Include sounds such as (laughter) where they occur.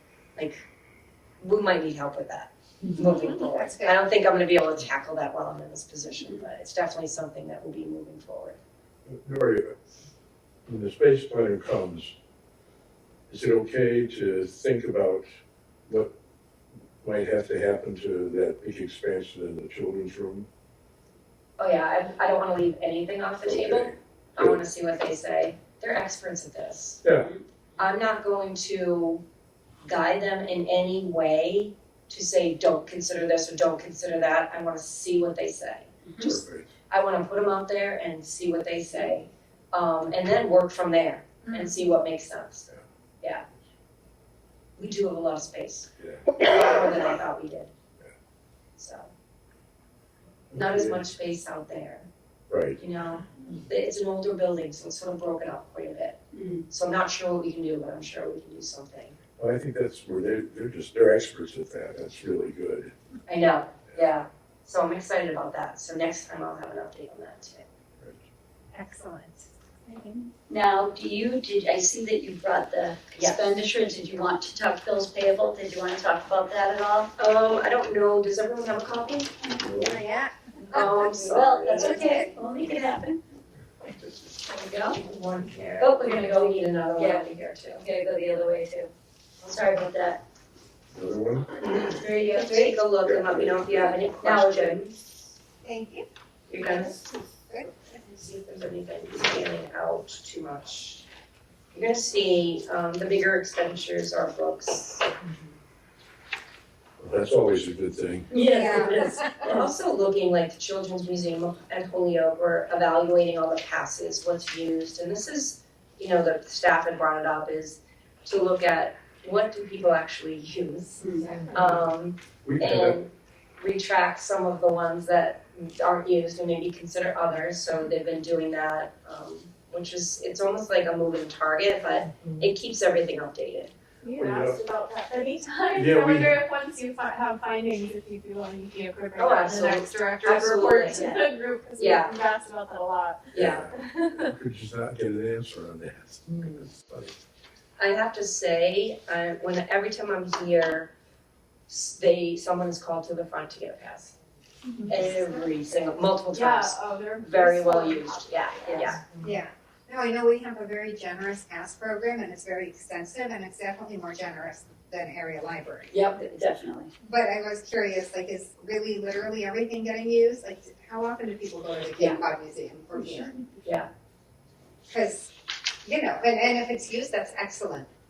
like, we might need help with that moving forward. That's I don't think I'm gonna be able to tackle that while I'm in this position, but it's definitely something that will be moving forward. Gloria, when the space plan comes, is it okay to think about what might have to happen to that big expansion in the children's room? Oh, yeah, I, I don't wanna leave anything off the table. Okay. I wanna see what they say. They're experts at this. Yeah, I'm not going to guide them in any way to say, don't consider this or don't consider that. I want to see what they say. Just, perfect. I want to put them out there and see what they say, um, and then work from there and see what makes sense. Yeah. We do have a lot of space. A lot more than I thought we did. So, not as Okay. much space out there, Right, you know? It's an older building, so it's sort of broken up quite a bit. So I'm not sure what we can do, but I'm sure we can do something. well, I think that's where they're, they're just, they're experts at that, that's really good. I know, yeah. So I'm excited about that. So next time I'll have an update on that too. Excellent. Now, do you, did, I see that you brought the Yes. expenditure, did you want to talk bills payable, did you wanna talk about that at all? Um, I don't know, does everyone have a copy? Yeah. Oh, I'm Well, sorry. that's okay, we'll make it happen. There we go, One here. Oh, we're gonna go- We need another one Yeah. over here too. I'm gonna go the other way too. Sorry about that. Another one? Three, you have three? Take a look and let me know if you have any Now we're questions. good. Thank you. You're gonna see if there's anything standing out too much. You're gonna see, um, the bigger expenditures are books. That's always a good thing. Yes, it is. We're also looking like the Children's Museum at Holyoke, we're evaluating all the passes, what's used, and this is, you know, the staff had brought it up, is to look at what do people actually use? Um, We kind and retract some of the ones that aren't used and maybe consider others, so they've been doing that, um, which is, it's almost like a moving target, but it keeps everything updated. You Yeah. asked about that many times. Yeah, I we- wonder if once you fi- have findings, if you'd be willing to incorporate Oh, that in the absolute- next director's report to absolutely. the group, because Yeah. we've asked about that a lot. Yeah, Mm. of could just not get an answer on that. It's funny. I have to say, I, when every time I'm here, s- they someone is called to the front to get a pass. Every single, multiple Yeah, times. oh, they're. Very they're well so- used. Yeah, yeah. (laughs) Yeah. No, I know we have a very generous pass program and it's very extensive and it's definitely more generous than area library. Yep, definitely. But I was curious, like, is really literally everything getting used? Like, how often do people go to the Yeah. Cape Cod Museum from here? Yeah. Because, you know, and, and if it's used, that's excellent.